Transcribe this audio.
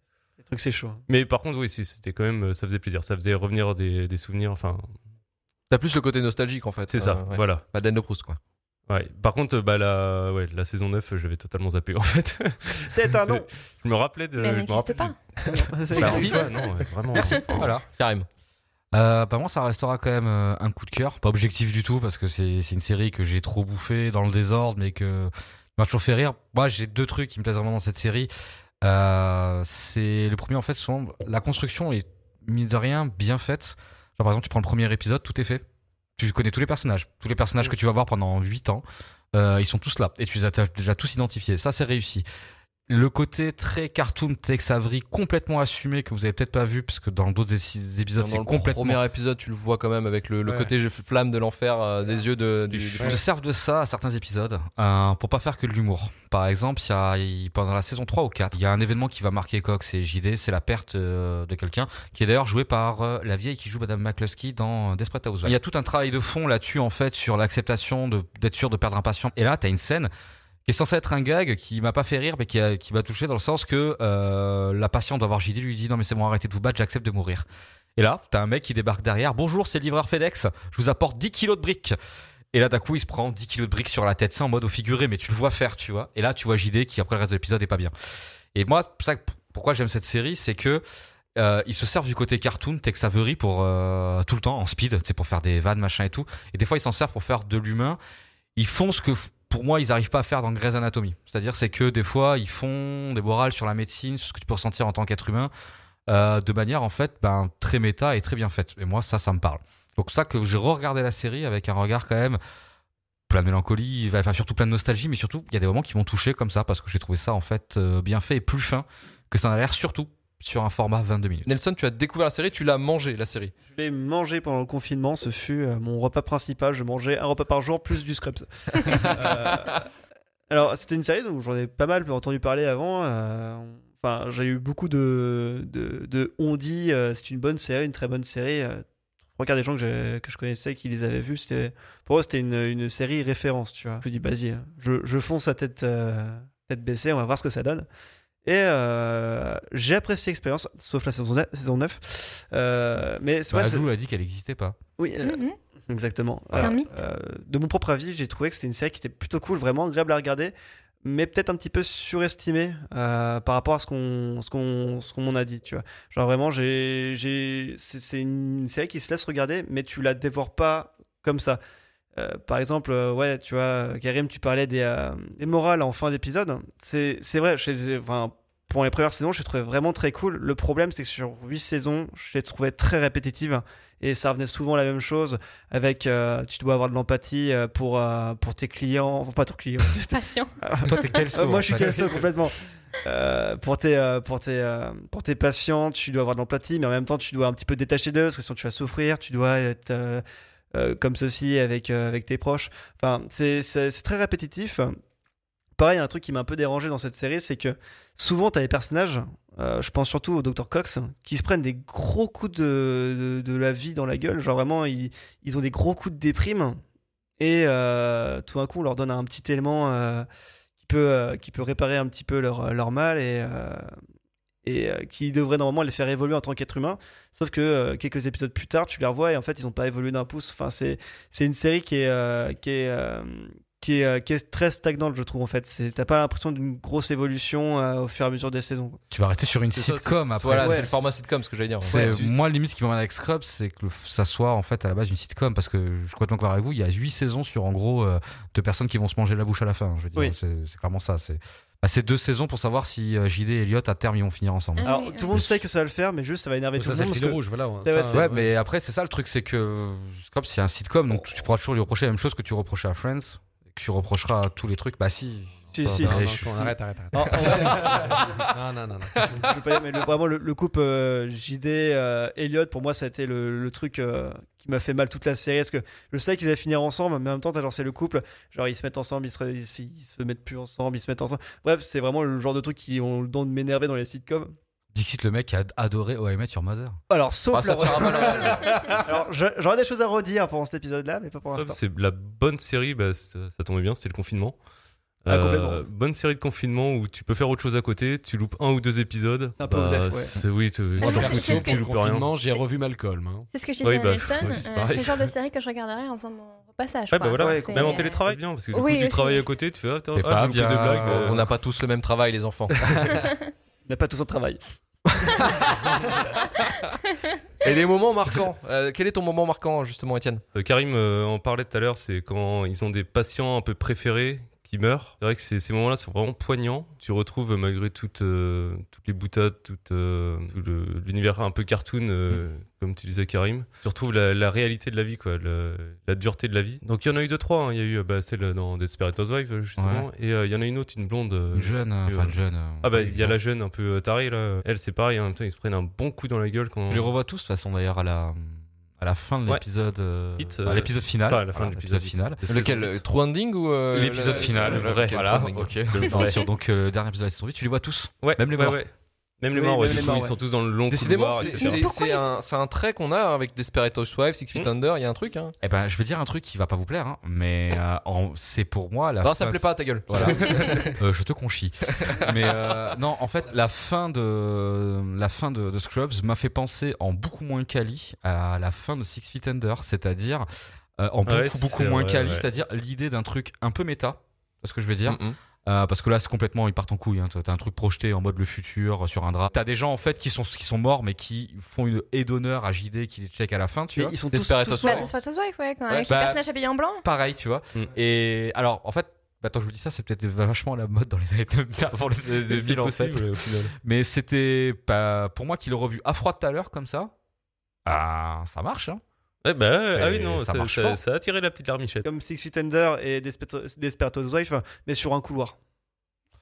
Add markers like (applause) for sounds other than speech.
Les trucs, c'est (laughs) chaud. hein. Mais par contre, oui, c'est- c'était quand même, euh, ça faisait plaisir, ça faisait revenir des, des souvenirs. Enfin, T'as plus le côté nostalgique en fait. c'est ça. Ah, Euh, ouais. Voilà. Madeleine de Proust, quoi. Ouais. Par contre, bah la, ouais, la saison 9 je vais totalement zapper en fait. (laughs) C'est un nom. je me rappelais de. Mais elle je me n'existe rappelais pas. (laughs) du- C'est- Bah, Merci. ouais, non, ouais, (laughs) vraiment. Voilà. Ah, Karim. Euh, bah moi ça restera quand même euh, un coup de cœur, pas objectif du tout parce que c'est c'est une série que j'ai trop bouffé dans le désordre mais que qui m'a toujours fait rire. Moi j'ai deux trucs qui me plaisent vraiment dans cette série. Euh, c'est le premier en fait sont la construction est mine de rien bien faite. Genre par exemple tu prends le premier épisode, tout est fait. Tu connais tous les personnages, tous les personnages Mm. que tu vas voir pendant 8 ans, euh, ils sont tous là et tu les as t'as déjà tous identifiés. Ça c'est réussi. Le côté très cartoon Tex Avery complètement assumé que vous avez peut-être pas vu parce que dans d'autres é- épisodes Dans c'est le complètement premier épisode, tu le vois quand même avec le, le Ouais. côté flamme de l'enfer euh, des yeux de, du, du- Ils se servent de ça à certains épisodes euh, pour pas faire que de l'humour. Par exemple, il y a- il- pendant la saison 3 ou 4, il y a un événement qui va marquer Cox et JD, c'est la perte euh, de quelqu'un qui est d'ailleurs joué par euh, la vieille qui joue Madame McCluskey dans euh, Desperate Housewives. Il y a tout un travail de fond là-dessus en fait sur l'acceptation de- d'être sûr de perdre un patient. Et là, t'as une scène qui est censée être un gag qui m'a pas fait rire mais qui, a- qui m'a touché dans le sens que euh, la patiente doit voir JD lui dit non mais c'est bon arrêtez de vous battre j'accepte de mourir. Et là, t'as un mec qui débarque derrière. Bonjour, c'est le livreur FedEx. Je vous apporte 10 kilos de briques. Et là, d'un coup, il se prend 10 kilos de briques sur la tête. C'est en mode au figuré, mais tu le vois faire, tu vois. Et là, tu vois JD qui, après le reste de l'épisode, est pas bien. Et moi, c'est pour ça, que- pourquoi j'aime cette série, c'est que euh, ils se servent du côté cartoon, Tex Avery, pour euh, tout le temps en speed, c'est pour faire des vannes, machin et tout. Et des fois, ils s'en servent pour faire de l'humain. Ils font ce que, f- pour moi, ils n'arrivent pas à faire dans Grey's Anatomy. C'est-à-dire, c'est que des fois, ils font des morales sur la médecine, sur ce que tu peux ressentir en tant qu'être humain, euh, de manière en fait, ben, très méta et très bien faite. Et moi, ça, ça me parle. Donc ça que j'ai re-regardé la série avec un regard quand même plein de mélancolie, enfin surtout plein de nostalgie, mais surtout il y a des moments qui m'ont touché comme ça parce que j'ai trouvé ça en fait euh, bien fait et plus fin que ça en a l'air surtout sur un format 22 minutes. Nelson, tu as découvert la série, tu l'as mangée, la série. Je l'ai mangé pendant le confinement, ce fut euh, mon repas principal. Je mangeais un repas par jour plus du Scrubs. Euh, alors, c'était une série dont j'en ai pas mal entendu parler avant. euh, Enfin, j'ai eu beaucoup de, de, de on dit euh, c'est une bonne série, une très bonne série. Euh, Regarde des gens que, j'ai- que je connaissais qui les avaient vus, c'était pour eux c'était une, une série référence, tu vois. Je me dis vas-y, je, je fonce à tête euh, tête baissée, on va voir ce que ça donne. Et euh, j'ai apprécié l'expérience, sauf la saison 9. Saison 9. Euh, mais c'est Bah, vrai, c'est- Lou a dit qu'elle n'existait pas. oui, euh, Mhm. Exactement. C'est un mythe. euh, de mon propre avis, j'ai trouvé que c'était une série qui était plutôt cool, vraiment agréable à regarder, mais peut-être un petit peu surestimée euh, par rapport à ce qu'on ce qu'on ce qu'on m'en a dit, tu vois. Genre vraiment, j'ai j'ai c'est c'est une série qui se laisse regarder, mais tu la dévores pas comme ça. Euh, par exemple, euh, ouais, tu vois, Karim, tu parlais des, euh, des morales en fin d'épisode. C'est c'est vrai, chez, enfin, pour les premières saisons, je les trouvais vraiment très cool. Le problème, c'est que sur 8 saisons, je les trouvais très répétitives et ça revenait souvent à la même chose avec euh, tu dois avoir de l'empathie euh, pour, euh, pour tes clients, (laughs) enfin pas ton client. Patient. (laughs) Toi t'es quel Euh, moi je suis cassé complètement. Euh, pour tes euh, pour tes euh, pour tes patients, tu dois avoir de l'empathie, mais en même temps tu dois un petit peu te détacher d'eux parce que sinon tu vas souffrir, tu dois être euh, euh, comme ceci avec euh, avec tes proches. Enfin c'est c'est c'est très répétitif. Pareil, un truc qui m'a un peu dérangé dans cette série, c'est que souvent t'as des personnages Euh, je pense surtout au Dr Cox, qui se prennent des gros coups de, de, de la vie dans la gueule. Genre vraiment, ils, ils ont des gros coups de déprime. Et euh, tout d'un coup, on leur donne un petit élément euh, qui, peut, euh, qui peut réparer un petit peu leur, leur mal et, euh, et euh, qui devrait normalement les faire évoluer en tant qu'être humain. Sauf que euh, quelques épisodes plus tard, tu les revois et en fait, ils n'ont pas évolué d'un pouce. Enfin, c'est, c'est une série qui est, euh, qui, est, euh, qui, est, euh, qui est très stagnante, je trouve, en fait. C'est, t'as pas l'impression d'une grosse évolution euh, au fur et à mesure des saisons. quoi. Tu vas rester sur une C'est ça, sitcom c'est- après. Voilà, Ouais. c'est le format sitcom, ce que j'allais dire. C'est Ouais, tu- moi limite ce qui m'emmène avec Scrubs, c'est que le- ça soit en fait à la base une sitcom parce que je suis complètement clair avec vous, il y a huit saisons sur en gros euh, deux personnes qui vont se manger la bouche à la fin. hein, je veux dire, Oui. c'est c'est clairement ça. C'est bah, c'est deux saisons pour savoir si euh, JD et Elliot à terme ils vont finir ensemble. Ah Alors, oui, tout oui. le monde sait que ça va le faire, mais juste, ça va énerver tout ça, le c'est monde. parce le fil que- rouge, voilà. Ouais, ouais, ça, c'est- Ouais, mais après c'est ça le truc, c'est que Scrubs c'est un sitcom donc tu pourras toujours lui reprocher la même chose que tu reprochais à Friends, que tu reprocheras à tous les trucs. Bah si. Si, Bah, si. bah, Non, non, je- je- on arrête, arrête, arrête. En- en vrai, Non, non, non, non. je veux pas dire, mais le- vraiment le, le couple euh, JD euh, Elliot pour moi ça a été le, le truc euh, qui m'a fait mal toute la série parce que je sais qu'ils allaient finir ensemble mais en même temps t'as genre c'est le couple genre ils se mettent ensemble ils se, ils, se- ils se mettent plus ensemble ils se mettent ensemble bref c'est vraiment le genre de truc qui ont le don de m'énerver dans les sitcoms Dixit le mec qui a adoré OMA sur Mother. alors sauf Bah, Ah, ça leur- tira mal à- alors je- j'aurais des choses à redire hein, pendant cet épisode là mais pas pour Comme l'instant C'est la bonne série, bah, ça, ça tombait bien, c'était le confinement. Euh, Ah, complètement. bonne série de confinement où tu peux faire autre chose à côté, tu loupes un ou deux épisodes. Bah, C'est un peu Osef, ouais. c'est- Oui, tu, Ah, Oh, tu non, loupes c'est tout, ce que- tu loupes rien. Confinement, j'ai revu Malcolm. hein. C'est ce que je Oui, disais bah, à Nelson. oui, c'est euh, pareil. c'est le (laughs) genre de série que je regarderais ensemble en repassage. Ah, bah quoi. voilà, Enfin, ouais, c'est, Même en euh, télétravail, bien, parce que du Oui, coup, tu aussi. travailles à côté, tu fais Ah, t'as- C'est ah, pas j'ai loupé deux bien. blagues. Euh, On n'a pas tous le même travail, (laughs) les enfants. on n'a pas tous un travail Et les moments marquants. Euh, quel est ton moment marquant, justement, Étienne Euh, Karim euh, en parlait tout à l'heure, c'est quand ils ont des patients un peu préférés qui meurent. C'est vrai que ces, ces moments-là sont vraiment poignants. Tu retrouves euh, malgré toutes, euh, toutes les boutades, toute, euh, tout le- l'univers un peu cartoon, euh, Mm. comme tu disais Karim, tu retrouves la, la réalité de la vie, quoi, le- la dureté de la vie. Donc il y en a eu deux, trois. hein. Il y a eu euh, bah, celle dans Desperate Housewives, euh, justement, et euh, il y en a une autre, une blonde. euh, Une (laughs) jeune, euh, euh, enfin une jeune. euh, Ah bah il y a la jeune un peu euh, tarée là. Elle c'est pareil, en même temps ils se prennent un bon coup dans la gueule quand... Je les revois tous de toute façon d'ailleurs à la à la fin de Ouais. l'épisode euh, Hit, à euh, l'épisode final pas à la fin Voilà, de l'épisode final hit. Lequel euh, True Ending ou. euh, l'épisode le- final le- vrai lequel, voilà True Ending ok Je vais parler sur donc euh, le dernier épisode de la saison 8 tu les vois tous Ouais, Même les ouais, morts. ouais. Même les Oui, morts, ouais, même du les coup, morts, ils ouais. sont tous dans le long Décidément, couloir, c'est- etc. c'est Mais pourquoi c'est ils- un, c'est un trait qu'on a avec Desperate Housewives, Six Feet Hmm. Under, il y a un truc. Hein. et ben je vais dire un truc qui va pas vous plaire hein, mais euh, en- c'est pour moi la Non, fin- ça me plaît pas à ta gueule. (laughs) Voilà. Euh, je te conchis. Mais euh, non, en fait, la fin de la fin de, de Scrubs m'a fait penser en beaucoup moins quali à la fin de Six Feet Under, c'est-à-dire euh, en beaucoup Ouais, c'est beaucoup moins vrai, quali, ouais. c'est-à-dire l'idée d'un truc un peu méta, c'est ce que je veux dire. Mm, mm. Euh, parce que là, c'est complètement, ils partent en couille. Hein. T'as t'as un truc projeté en mode le futur euh, sur un drap. T'as des gens en fait qui sont qui sont morts, mais qui font une aide d'honneur à JD qui les check à la fin, tu Mais vois. ils sont tous, Desperate tous Housewives. Bah, morts. Desperate Housewives, ouais, quand, Ouais, avec bah- le personnage habillé en blanc. Pareil, tu vois. Mm. Et alors, en fait, bah, attends, je vous dis ça, c'est peut-être vachement la mode dans les années 2000, avant les (laughs) années C'est 2000 en fait. possible, ouais, au final. Mais c'était pas pour moi qui l'ai revu à froid tout à l'heure comme ça. Ah, ça marche. Hein. Ouais, bah, ouais, ah oui, non, ça ça, marche ça- fort. ça a attiré la petite larmichette. comme Six Feet Under et Desperate Desperate Housewives enfin, mais sur un couloir